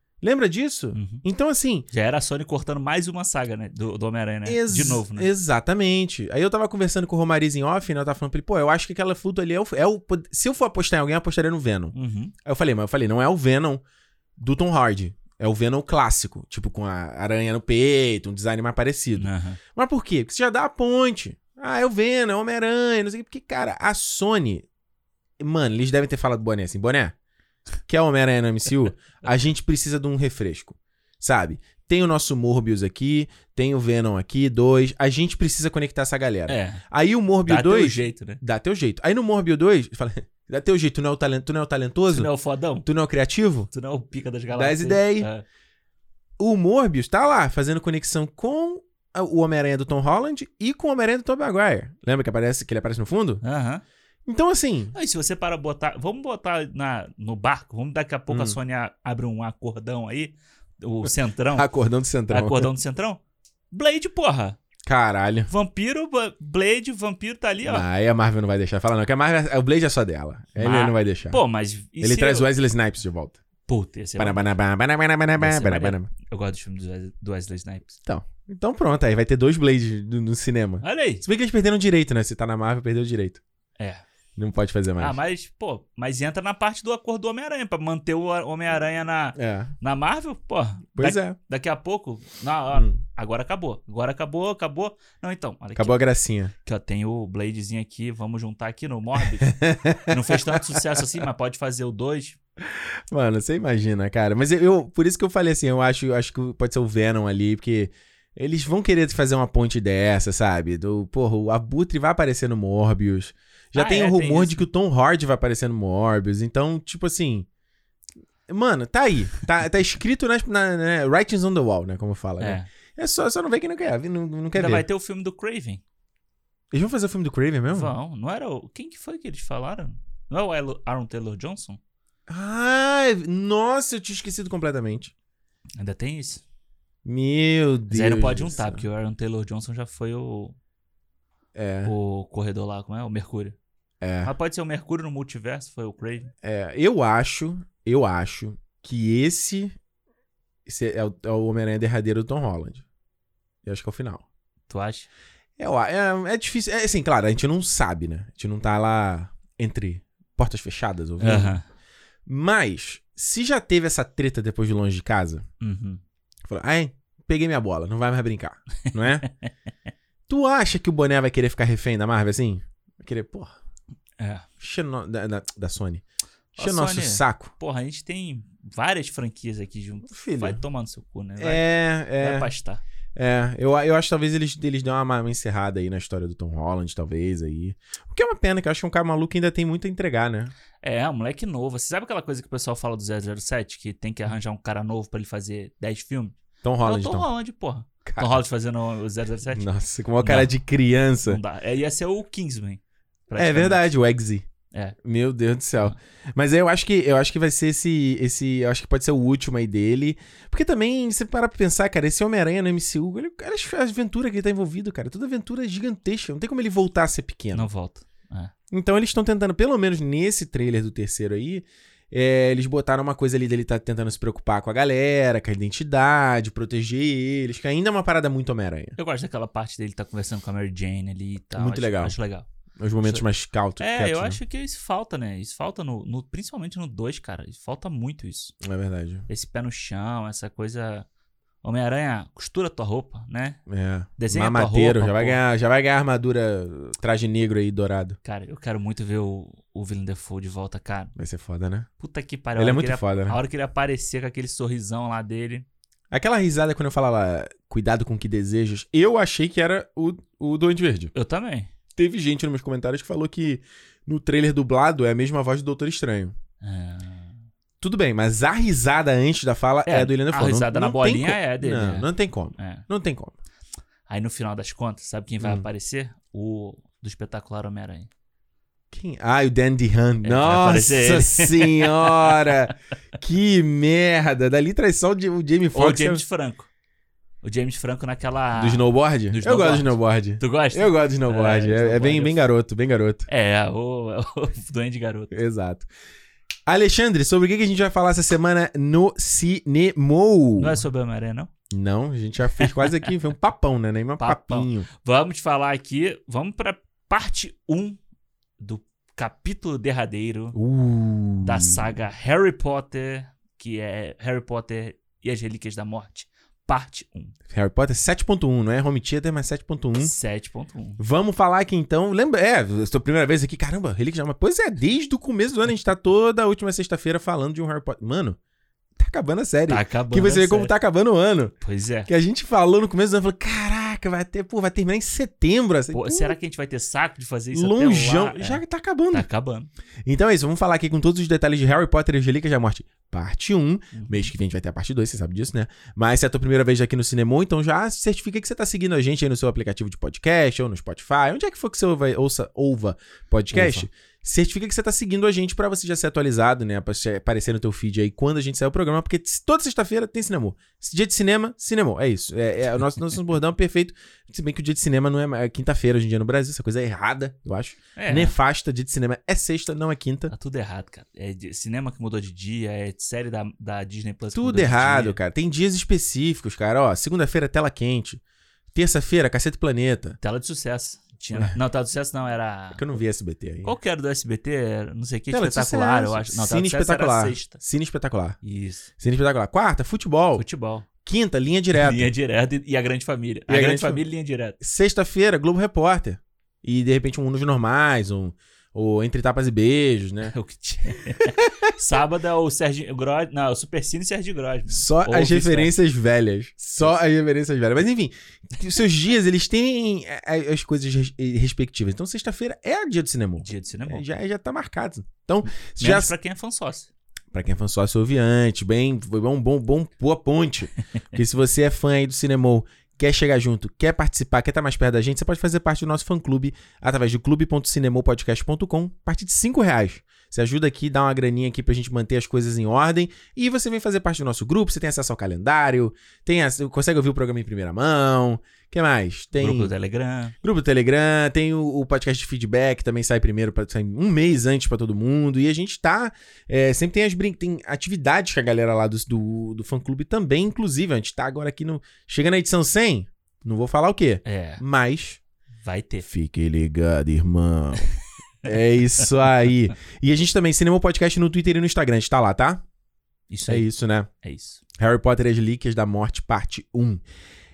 Lembra disso? Uhum. Então, assim. Já era a Sony cortando mais uma saga, né? Do, do Homem-Aranha, né? ex- De novo, né? Exatamente. Aí eu tava conversando com o Romariz em off, né? Eu tava falando pra ele, pô, eu acho que aquela fluta ali é o, é o. pod- Se eu for apostar em alguém, eu apostaria no Venom. Uhum. Aí eu falei, mas eu falei, não é o Venom do Tom Hardy. É o Venom clássico, tipo com a aranha no peito, um design mais parecido. Aham. Mas por quê? Porque você já dá a ponte. Ah, é o Venom, é o Homem-Aranha, não sei o quê. Porque, cara, a Sony. Mano, eles devem ter falado do Boné assim: Boné, quer o Homem-Aranha no MCU? A gente precisa de um refresco. Sabe? Tem o nosso Morbius aqui, tem o Venom aqui, dois. A gente precisa conectar essa galera. É. Aí o Dá Morbius teu 2. jeito, né? Dá teu jeito. Aí no Morbius 2, fala, dá teu jeito, tu não é o, talen- tu não é o talentoso? Tu não é o fodão? Tu não é o criativo? Tu não é o pica das galáxias? as ideias. É. O Morbius tá lá, fazendo conexão com a- o Homem-Aranha do Tom Holland e com o Homem-Aranha do Tom Maguire. Lembra que, aparece, que ele aparece no fundo? Aham. Então, assim, Aí, se você para botar. Vamos botar na, no barco. Vamos daqui a pouco Hum. a Sony a- abre um acordão aí. O Centrão. acordão do Centrão. acordão do Centrão. Blade, porra. Caralho. Vampiro, ba- Blade, vampiro tá ali, ó. Ah, aí a Marvel não vai deixar. Fala não, que a Marvel, o Blade é só dela. Ele Mar- não vai deixar. Pô, mas. e ele se traz eu... o Wesley Snipes de volta. Puta, esse é Bana, bana, bana, bana, bana, bana, Vai ser bana, maneiro. bana. Eu gosto dos filmes do Wes- do Wesley Snipes. Então pronto, aí vai ter dois Blades no, no cinema. Olha aí. Se bem que eles perderam o direito, né? Se tá na Marvel, perdeu o direito. É. Não pode fazer mais. Ah, mas, pô, mas entra na parte do acordo do Homem-Aranha, pra manter o Homem-Aranha na, É, na Marvel, pô. pois da- é. Daqui a pouco. Na, Hum, Agora acabou. Agora acabou, acabou. Não, então, olha acabou a gracinha. aqui, que ó, tem o Bladezinho aqui, vamos juntar aqui no Morbius. Não fez tanto sucesso assim, mas pode fazer o 2. Mano, você imagina, cara. Mas eu- eu, por isso que eu falei assim, eu acho, eu acho que pode ser o Venom ali, porque eles vão querer fazer uma ponte dessa, sabe? Do, porra, o Abutre vai aparecer no Morbius. Já Ah, tem é, o tem rumor isso. de que o Tom Hardy vai aparecer no Morbius. Então, tipo assim. Mano, tá aí. Tá, tá escrito nas, na, na- Writings on the Wall, né? Como fala. né? É. É só, só não vê quem não quer, não, não quer Ainda ver. vai ter o filme do Craven. Eles vão fazer o filme do Craven mesmo? Vão. Não era o. Quem que foi que eles falaram? Não é o Elo- Aaron Taylor Johnson? Ah, nossa, eu tinha esquecido completamente. Ainda tem isso. Meu Deus. Mas aí não pode do juntar, céu. porque o Aaron Taylor Johnson já foi o, É. o corredor lá, como é? O Mercúrio. É. Mas pode ser o Mercúrio no multiverso, foi o Craven. É, eu acho, eu acho que esse, esse é o, é o Homem-Aranha derradeiro do Tom Holland. Eu acho que é o final. Tu acha? Eu a- É, é difícil. É assim, claro, a gente não sabe, né? A gente não tá lá entre portas fechadas, ouvindo. Aham. Mas, se já teve essa treta depois de longe de casa, Uhum. falou, ai, peguei minha bola, não vai mais brincar, não é? tu acha que o Boné vai querer ficar refém da Marvel assim? Vai querer, porra, É. encher no- da, da, da Sony. Ó, Encher o nosso Sony. saco. Porra, a gente tem várias franquias aqui junto. Filho. Vai tomar no seu cu, né? Vai, É, é. vai pastar. É, eu, eu acho que talvez eles, eles dão uma, uma encerrada aí na história do Tom Holland, talvez, aí. O que é uma pena, que eu acho que um cara maluco ainda tem muito a entregar, né? É, um moleque novo. Você sabe aquela coisa que o pessoal fala do 007? Que tem que arranjar um cara novo pra ele fazer 10 filmes? Tom É o Holland, Tom então. Holland, porra. Cara. Tom Holland fazendo o 007? Nossa, com uma cara Não. de criança. Não dá. É, ia ser o Kingsman. É praticamente. verdade, o Eggsy. É. Meu Deus do céu. Mas aí eu acho que eu acho que vai ser esse esse, eu acho que pode ser o último aí dele, porque também se parar pra pensar, cara, esse Homem-Aranha no MCU, ele, cara, as as aventuras que ele tá envolvido, cara, toda aventura é gigantesca, não tem como ele voltar a ser pequeno. Não volta. Então eles estão tentando, pelo menos nesse trailer do terceiro aí, é, eles botaram uma coisa ali dele tá tentando se preocupar com a galera, com a identidade, proteger eles, que ainda é uma parada muito Homem-Aranha. Eu gosto daquela parte dele tá conversando com a Mary Jane ali e tal. Muito acho, legal. Acho legal. Os momentos mais cautos. É, quietos, eu né? acho que isso falta, né? Isso falta no, no- principalmente no 2, cara. Isso Falta muito isso. É verdade. Esse pé no chão, essa coisa. Homem-Aranha, costura tua roupa, né? É. Desenha tua Mamateiro, roupa, já, vai pô. ganhar, já vai ganhar armadura traje negro aí, dourado. Cara, eu quero muito ver o, o Willem Dafoe de volta, cara. Vai ser foda, né? Puta que pariu. a Ele é hora que muito foda, né? A hora que ele aparecer com aquele sorrisão lá dele. Aquela risada quando eu falava lá, cuidado com o que desejas, eu achei que era o, o Duende Verde. Eu também. Teve gente nos meus comentários que falou que no trailer dublado é a mesma voz do Doutor Estranho. Ah, Tudo bem, mas a risada antes da fala é, É, do William a Dafoe. Não- risada na não tem bolinha como. é dele, Não, é. não tem como. é. Não tem como. Aí no final das contas, sabe quem vai Hum. aparecer? O do espetacular Homem-Aranha. Quem? Ah, o Dandy Han. vai aparecer Nossa ele. senhora! que merda! Dali traz só o Ja- o Jamie Ou o Foxx. James Franco. O James Franco naquela. Do snowboard? Do Eu gosto snowboard. do snowboard. Tu gosta? Eu gosto de snowboard. É, É, é bem, snowboard. bem garoto, bem garoto. É, o, o Duende Garoto. Exato. Alexandre, sobre o que que a gente vai falar essa semana no Cinemou? Não é sobre Homem-Aranha, não? Não, a gente já fez quase aqui, foi um papão, né? Nem um Papão. papinho. Vamos falar aqui. Vamos pra parte 1 do capítulo derradeiro Uh. da saga Harry Potter, que é Harry Potter e as Relíquias da Morte, parte 1. Harry Potter 7.1, não é Home Theater, mas 7.1. 7.1. Vamos falar aqui então. Lembra, é, sua primeira vez aqui, caramba, Relíquia Mas Pois é, desde o começo do ano a gente tá toda última sexta-feira falando de um Harry Potter. Mano, tá acabando a série. Tá acabando. que você vê a como série. tá acabando o ano. Pois é. Que a gente falou no começo do ano, falou, caraca, vai ter, pô, vai terminar em setembro, assim. Pô, pô, será que a gente vai ter saco de fazer isso longeão. até lá? Já É, que tá acabando. tá acabando. Então é isso, vamos falar aqui com todos os detalhes de Harry Potter e as Relíquias da Morte, parte 1. Mês que vem a gente vai ter a parte 2, você sabe disso, né? Mas se é a tua primeira vez aqui no Cinemon, então já certifica que você tá seguindo a gente aí no seu aplicativo de podcast ou no Spotify, onde é que for que você ouva, ouça, ouva podcast. Certifica que você tá seguindo a gente pra você já ser atualizado, né? Pra você aparecer no teu feed aí quando a gente sair o programa, porque toda sexta-feira tem cinema. Dia de cinema, cinema. É isso. É, é o nosso, nosso bordão perfeito. Se bem que o dia de cinema não é, mais- é quinta-feira hoje em dia no Brasil, essa coisa é errada, eu acho. É, Nefasta, dia de cinema é sexta, não é quinta. tá tudo errado, cara. É de- cinema que mudou de dia, é série da, da Disney Plus que Tudo mudou de errado, dia. cara. Tem dias específicos, cara. Ó, segunda-feira, tela quente. Terça-feira, cacete planeta. Tela de sucesso. Tinha... Não, tela de sucesso não, era... É que eu não vi SBT aí. Ah, Qual que era do SBT? Era Não sei o que, é Tela de espetacular, sucesso. eu acho. Não, tela Cine de sucesso era espetacular. sexta. Cine espetacular. Isso. Cine espetacular. Quarta, futebol. Futebol. Quinta, linha direta. Linha direta e- e a grande família. E a a, grande, Grande família e linha direta. Sexta-feira, Globo Repórter. E de repente um Unos Normais, um. Ou Entre Tapas e Beijos, né? É o que tinha. Sábado é o Serginho Gros... Não, é o Supercine e Serginho Grosman. Só Ou as vice-versa. referências velhas. Só as referências velhas. Mas enfim, os seus dias, eles têm a- a- as coisas res- respectivas. Então, sexta-feira é dia do cinema. Dia de cinema. Menos Já, já tá marcado. Então, se já pra quem é fã sócio. Pra quem é fã sócio ouve antes, bem, foi bom, bom, bom, boa ponte. Porque se você é fã aí do Cinemol, quer chegar junto, quer participar, quer estar mais perto da gente, você pode fazer parte do nosso fã-clube através do clube.cinemopodcast.com, a partir de 5 reais. Você ajuda aqui, dá uma graninha aqui pra gente manter as coisas em ordem. E você vem fazer parte do nosso grupo, você tem acesso ao calendário, tem ac- consegue ouvir o programa em primeira mão. que mais? Tem Grupo do Telegram. Grupo do Telegram, tem o, o podcast de feedback, também sai primeiro, pra, sai um mês antes pra todo mundo. E a gente tá. é, sempre tem as brin tem atividades com a galera lá do, do, do fã-clube também, inclusive. A gente tá agora aqui no. Chega na edição 100, não vou falar o quê, É, mas. vai ter. Fique ligado, irmão. É isso aí. E a gente também, Cinema Podcast no Twitter e no Instagram, a gente tá lá, tá? Isso É aí. isso, né? É isso. Harry Potter e as Relíquias da Morte, parte 1.